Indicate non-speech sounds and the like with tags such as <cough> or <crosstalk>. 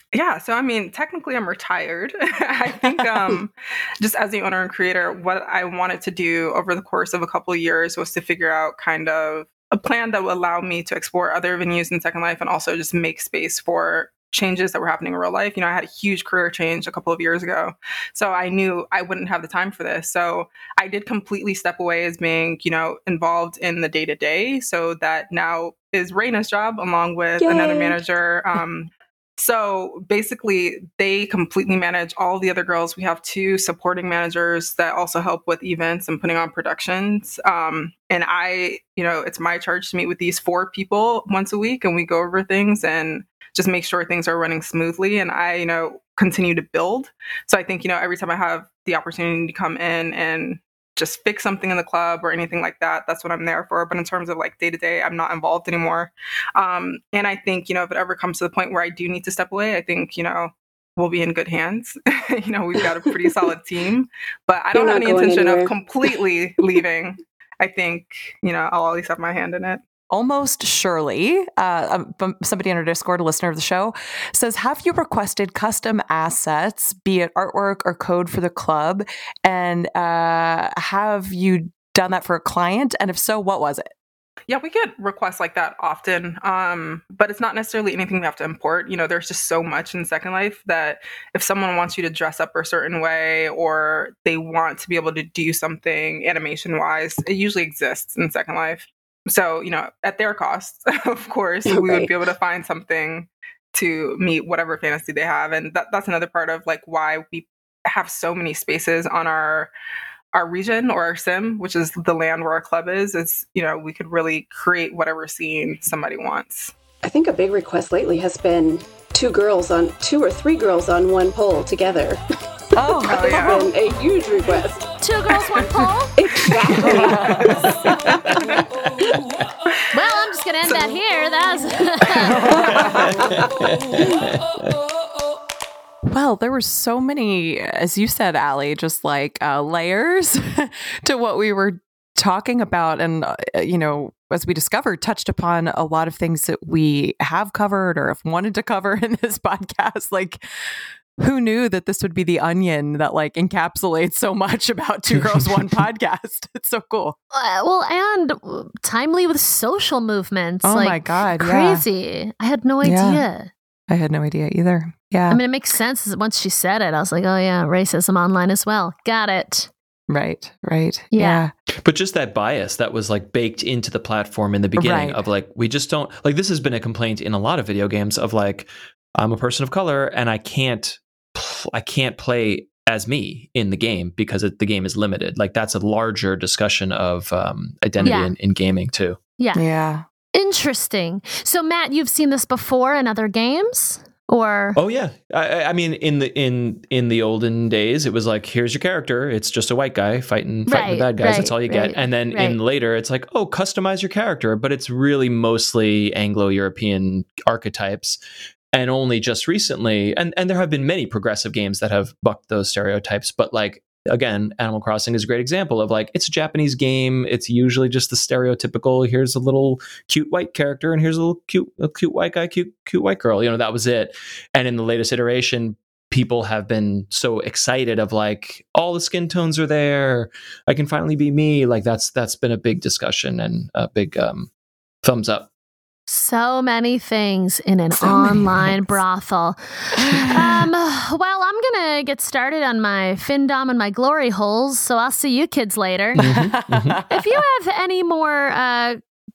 Yeah, so I mean, technically, I'm retired. <laughs> I think, <laughs> um, just as the owner and creator, what I wanted to do over the course of a couple of years was to figure out kind of a plan that would allow me to explore other venues in Second Life and also just make space for changes that were happening in real life. You know, I had a huge career change a couple of years ago. So I knew I wouldn't have the time for this. So I did completely step away as being, you know, involved in the day to day. So that now is Raina's job along with Yay. another manager, um, so basically, they completely manage all the other girls. We have two supporting managers that also help with events and putting on productions. Um, and I, you know, it's my charge to meet with these four people once a week and we go over things and just make sure things are running smoothly. And I, you know, continue to build. So I think, you know, every time I have the opportunity to come in and just fix something in the club or anything like that. That's what I'm there for. But in terms of like day to day, I'm not involved anymore. Um, and I think, you know, if it ever comes to the point where I do need to step away, I think, you know, we'll be in good hands. <laughs> you know, we've got a pretty solid <laughs> team, but I don't have any intention anywhere. of completely leaving. I think, you know, I'll always have my hand in it almost surely, uh, um, somebody in our Discord, a listener of the show, says, Have you requested custom assets, be it artwork or code for the club? And uh, have you done that for a client? And if so, what was it? Yeah, we get requests like that often, um, but it's not necessarily anything we have to import. You know, there's just so much in Second Life that if someone wants you to dress up a certain way or they want to be able to do something animation wise, it usually exists in Second Life. So, you know, at their cost, <laughs> of course, we would be able to find something to meet whatever fantasy they have. And that, that's another part of like why we have so many spaces on our our region or our sim, which is the land where our club is, is, you know, we could really create whatever scene somebody wants. I think a big request lately has been two girls on two or three girls on one pole together. Oh, <laughs> oh yeah. been a huge request. Two girls, one pole? <laughs> exactly. Well, I'm just going to end that here. That's. <laughs> well, there were so many, as you said, Allie, just like uh, layers <laughs> to what we were talking about. And, uh, you know, as we discovered, touched upon a lot of things that we have covered or have wanted to cover <laughs> in this podcast. Like, who knew that this would be the onion that like encapsulates so much about two girls <laughs> one podcast <laughs> it's so cool uh, well and timely with social movements oh like, my god crazy yeah. i had no idea yeah. i had no idea either yeah i mean it makes sense once she said it i was like oh yeah racism online as well got it right right yeah. yeah. but just that bias that was like baked into the platform in the beginning right. of like we just don't like this has been a complaint in a lot of video games of like I'm a person of color and I can't I can't play as me in the game because it, the game is limited. Like that's a larger discussion of um, identity yeah. in, in gaming too. Yeah. Yeah. Interesting. So Matt, you've seen this before in other games? or oh yeah I, I, mean in the in in the olden days it was like here's your character it's just a white guy fighting fighting right, the bad guys right, that's all you right, get and then in later it's like oh customize your character but it's really mostly anglo-european archetypes and only just recently and and there have been many progressive games that have bucked those stereotypes but like again, Animal Crossing is a great example of like it's a Japanese game. It's usually just the stereotypical. Here's a little cute white character, and here's a little cute, a cute white guy, cute, cute white girl. You know, that was it. And in the latest iteration, people have been so excited of like all the skin tones are there. I can finally be me. Like that's that's been a big discussion and a big um, thumbs up. So many things in an So online brothel. um, <sighs> well, I'm gonna get started on my findom and my glory holes, so I'll see you kids later. <laughs> if you have any more uh,